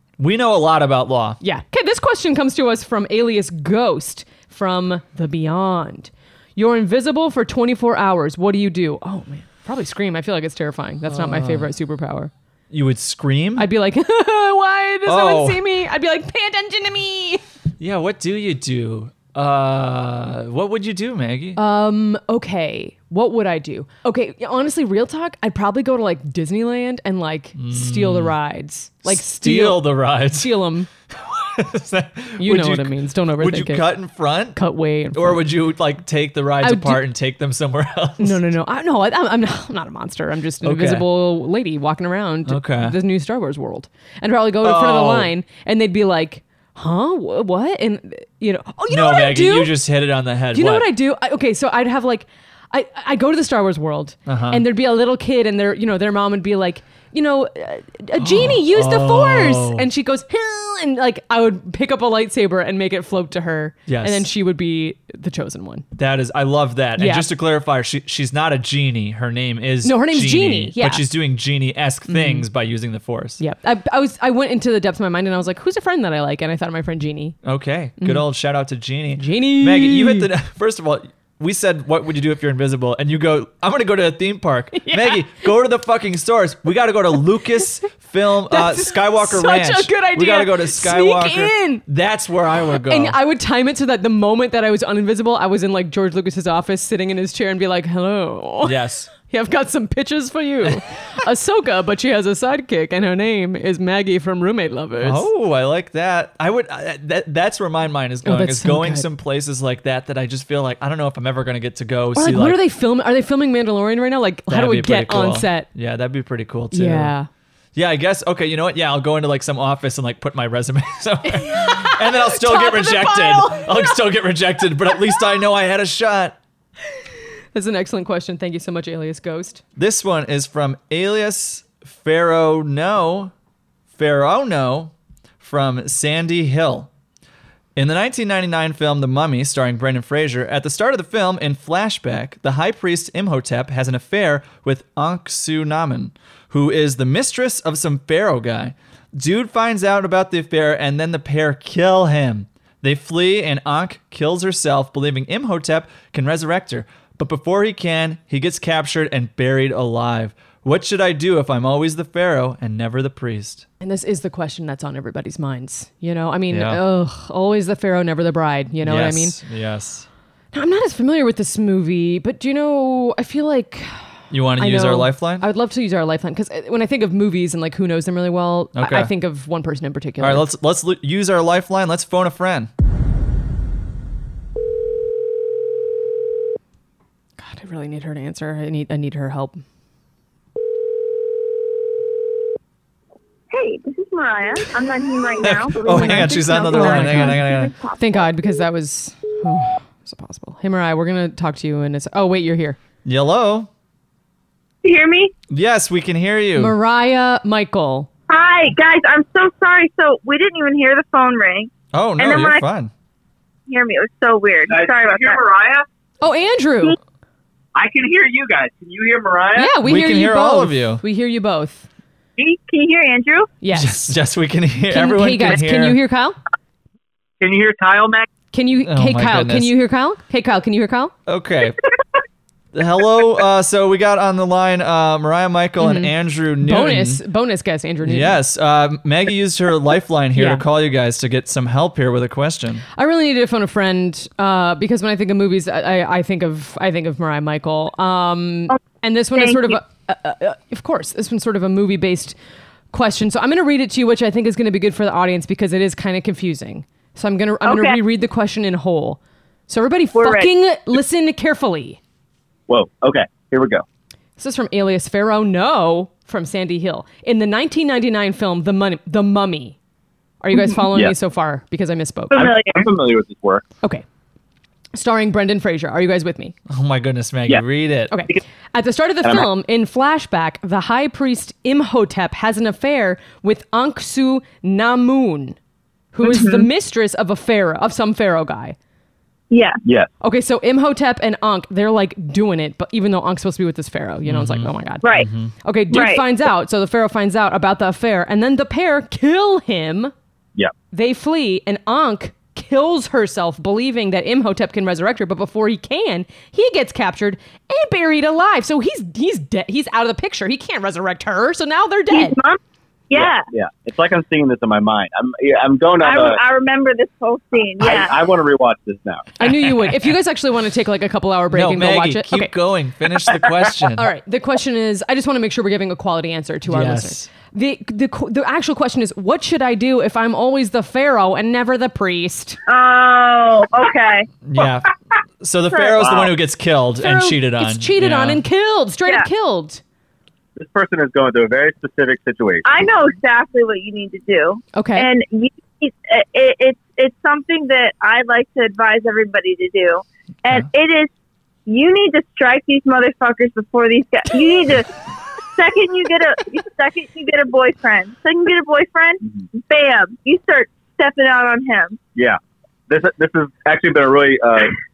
We know a lot about law. Yeah. Okay, this question comes to us from alias Ghost from the beyond. You're invisible for 24 hours. What do you do? Oh man, probably scream. I feel like it's terrifying. That's not Uh. my favorite superpower. You would scream? I'd be like, why does no Oh. one see me? I'd be like, pay attention to me. yeah, what do you do? Uh, what would you do, Maggie? okay, what would I do? Okay, honestly, real talk, I'd probably go to like Disneyland and like steal the rides. Like Mm. steal, steal the rides. steal them. You know what it means. Don't overthink Would you it. cut in front? Cut way and Or would you like take the rides I would apart and take them somewhere else? No, no, no. I, no, I, I'm, I'm not, I'm not a monster. I'm just an Okay. invisible lady walking around Okay. the new Star Wars world. And probably go in front of the Oh. line and they'd be like, huh? Wh- what? And, you know, oh, you know No, what I Maggie, do? you just hit it on the head. Do you know what I do? I, okay, so I'd have like, I I go to the Star Wars world, Uh-huh. and there'd be a little kid, and their you know their mom would be like, you know, uh, a genie used the Oh. Force, and she goes, "Huh," and like I would pick up a lightsaber and make it float to her, Yes. and then she would be the chosen one. That is, I love that. Yeah. And just to clarify, she she's not a genie. Her name is No, her name's Genie, yeah. Mm-hmm. but she's doing genie esque things by using the force. Yeah, I, I was I went into the depths of my mind, and I was like, who's a friend that I like? And I thought of my friend Genie. Okay, Mm-hmm. good old shout out to genie. Genie! Maggie, you hit the first of all. We said, what would you do if you're invisible? And you go, I'm gonna go to a theme park. Maggie, go to the fucking stores. We gotta go to Lucasfilm uh, That's Skywalker such Ranch. a good We idea. gotta go to Sneak Skywalker. in. That's where I would go. And I would time it so that the moment that I was uninvisible, I was in like George Lucas's office, sitting in his chair, and be like, "Hello, yes. Yeah, I've got some pitches for you. Ahsoka, but she has a sidekick, and her name is Maggie from Roommate Lovers. Oh, I like that. I would. I, that, that's where my mind is going. Oh, that's is so going good. some places like that that I just feel like I don't know if I'm ever gonna get to go Or see. like, what are they filming? Are they filming Mandalorian right now? Like, how that'd do be we pretty get on cool. set? Yeah, that'd be pretty cool too. Yeah. Yeah, I guess. Okay, you know what? Yeah, I'll go into like some office and like put my resume somewhere, and then I'll still Top get of the rejected. pile. I'll still get rejected, but at least I know I had a shot. That's an excellent question. Thank you so much, Alias Ghost. This one is from Alias Pharaoh No, Pharaoh No, from Sandy Hill. In the 1999 film The Mummy, starring Brendan Fraser, at the start of the film, in flashback, the high priest Imhotep has an affair with Ankhsu Namun, who is the mistress of some pharaoh guy. Dude finds out about the affair, and then the pair kill him. They flee, and Ankh kills herself, believing Imhotep can resurrect her. But before he can, he gets captured and buried alive. What should I do if I'm always the pharaoh and never the priest? And this is the question that's on everybody's minds. You know, I mean, Yeah. ugh, always the Pharaoh, never the bride. You know what I mean? what I mean? Yes. Now, I'm not as familiar with this movie, but do you know, I feel like You want to I use our know. lifeline? I would love to use our lifeline because when I think of movies and like who knows them really well, I- Okay. I, think of one person in particular. All right, let's let's l- use our lifeline. Let's phone a friend. God, I really need her to answer. I need I need her help. Hey, this is Mariah. I'm not here right now. but Oh, we hang on, might she's just on another know line. that Hang on, hang on, hang on. it's Thank God, because that was oh, so possible. Him or I, we're gonna talk to you, and it's oh wait, you're here, Hello. possible. You hear me? Yes, we can hear you. Mariah Michael. Hi, guys. I'm so sorry. So we didn't even hear the phone ring. oh no, and then you're when I- fine. Hear me? It was so weird. sorry about can you hear that. Mariah? Oh Andrew, I can hear you guys. Can you hear Mariah? yeah, we, We hear can you hear both. all of you. We hear you both. Hey, Can you hear Andrew? Yes. Yes, yes, we can hear. Can, Everyone hey guys, can hear. you hear Kyle? Can you hear Kyle Mac? Can you? Oh, hey my Kyle, can goodness. you hear Kyle? Hey Kyle, can you hear Kyle? Okay. Hello. Uh, so we got on the line uh, Mariah Michael and Andrew Newton. Mm-hmm. Bonus, bonus guest Andrew. Newton. Yes. Uh, Maggie used her lifeline here Yeah. to call you guys to get some help here with a question. I really need to phone a friend uh, because when I think of movies, I, I, I think of I think of Mariah Michael. Um, and this one is thank sort of, you. a, uh, uh, uh, of course, this one's sort of a movie based question. So I'm going to read it to you, which I think is going to be good for the audience because it is kind of confusing. So I'm going to I'm going Okay. to reread the question in whole. So everybody, We're ready. fucking listen carefully. Whoa. Okay. Here we go. This is from Alias Pharaoh. No, from Sandy Hill in the 1999 film The Mummy. The Mummy. Are you Mm-hmm. guys following Yeah. me so far? Because I misspoke. Familiar. I'm familiar with his work. Okay. Starring Brendan Fraser. Are you guys with me? Oh my goodness, Maggie, Yeah. read it. Okay. At the start of the I'm- film, in flashback, the high priest Imhotep has an affair with Ankhsu Namun, who is Mm-hmm. the mistress of a pharaoh, of some pharaoh guy. Yeah. Yes. Okay, so Imhotep and Ankh, they're like doing it, but even though Ankh's supposed to be with this pharaoh, you know, it's like, oh my god. Mm-hmm. Right. Okay, dude Right. finds out, so the pharaoh finds out about the affair, and then the pair kill him. Yeah. They flee, and Ankh k- kills herself believing that Imhotep can resurrect her, but before he can, he gets captured and buried alive. So he's he's dead. He's out of the picture. He can't resurrect her. So now they're dead. Mom? Yeah. Yeah, it's like I'm seeing this in my mind. I'm yeah, I'm going I, on re- a. I remember this whole scene. Yeah. I, I want to rewatch this now. I knew you would. If you guys actually want to take like a couple hour break no, and Maggie, go watch it, keep okay. going. Finish the question. All right. The question is, I just want to make sure we're giving a quality answer to our Yes. listeners. The, the qu- the actual question is, what should I do if I'm always the pharaoh and never the priest? oh, okay. Yeah. So the pharaoh's the one who gets killed and Pharaoh cheated on. gets cheated yeah. on and killed, straight up Yeah. killed. This person is going through a very specific situation. I know exactly what you need to do. Okay. And you, it, it, it's it's something that I like to advise everybody to do, and it is you need to strike these motherfuckers before these guys. You need to second you get a second you get a boyfriend, second you get a boyfriend, bam, you start stepping out on him. Mm-hmm. Yeah, this this has actually been a really uh,